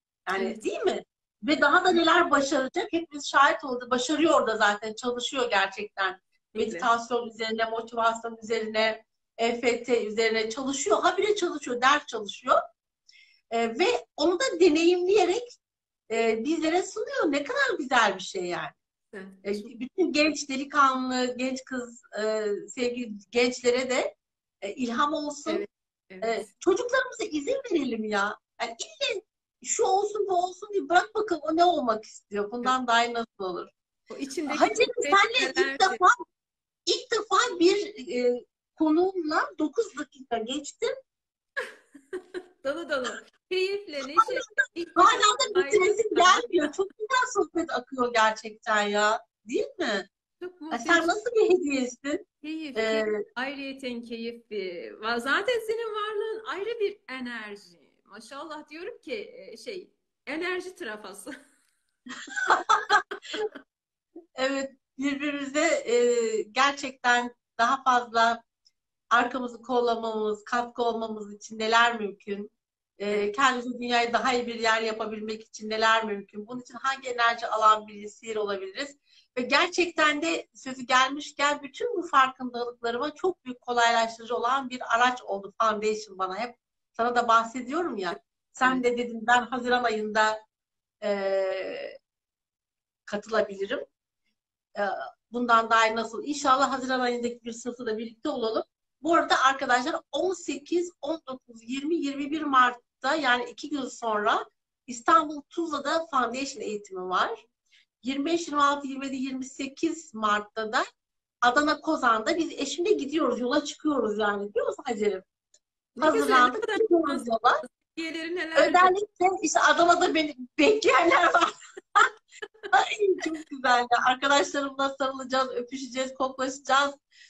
Yani Evet. değil mi? Ve daha da neler başaracak? Hepimiz şahit oldu. Başarıyor da zaten. Çalışıyor gerçekten. Meditasyon üzerine, motivasyon üzerine, EFT üzerine çalışıyor. Habire çalışıyor, ders çalışıyor. Ee, ve onu da deneyimleyerek e, bizlere sunuyor. Ne kadar güzel bir şey yani. Evet. E, bütün genç delikanlı, genç kız, e, sevgili gençlere de e, ilham olsun. Evet, Evet. E, çocuklarımıza izin verelim ya. Yani ille şu olsun bu olsun diye bırak bakalım o ne olmak istiyor. Bundan daha iyi nasıl olur? O içindeki Hacı senle ilk de- defa ilk defa bir e, konuğumla 9 dakika geçtim. dolu dolu. Keyifle, neşeyle. Hala da bitiresim gelmiyor. Çok güzel sohbet akıyor gerçekten ya. Değil mi? Çok sen nasıl bir hediyesin? Keyif, Ee, keyif, ayrıyeten keyif Zaten senin varlığın ayrı bir enerji. Maşallah diyorum ki e, şey enerji trafası. Evet, birbirimize e, gerçekten daha fazla arkamızı kollamamız, katkı olmamız için neler mümkün? E, kendimizi dünyayı daha iyi bir yer yapabilmek için neler mümkün? Bunun için hangi enerji alan bir sihir olabiliriz? Ve gerçekten de sözü gelmişken bütün bu farkındalıklarıma çok büyük kolaylaştırıcı olan bir araç oldu Foundation bana. Hep sana da bahsediyorum ya. Sen de dedin ben Haziran ayında e, katılabilirim. Ee, bundan iyi nasıl? İnşallah Haziran ayındaki bir sınıfta da birlikte olalım. Bu arada arkadaşlar 18, 19, 20, 21 Mart'ta yani iki gün sonra İstanbul Tuzla'da Foundation eğitimi var. 25, 26, 27, 28 Mart'ta da Adana Kozan'da biz eşimle gidiyoruz. Yola çıkıyoruz yani. Biliyor musun Hacer'im? Hazırlandık. Gidiyoruz yola. Özellikle işte Adana'da beni bekleyenler var. Ay çok güzel. Arkadaşlarımla sarılacağız, öpüşeceğiz, koklaşacağız.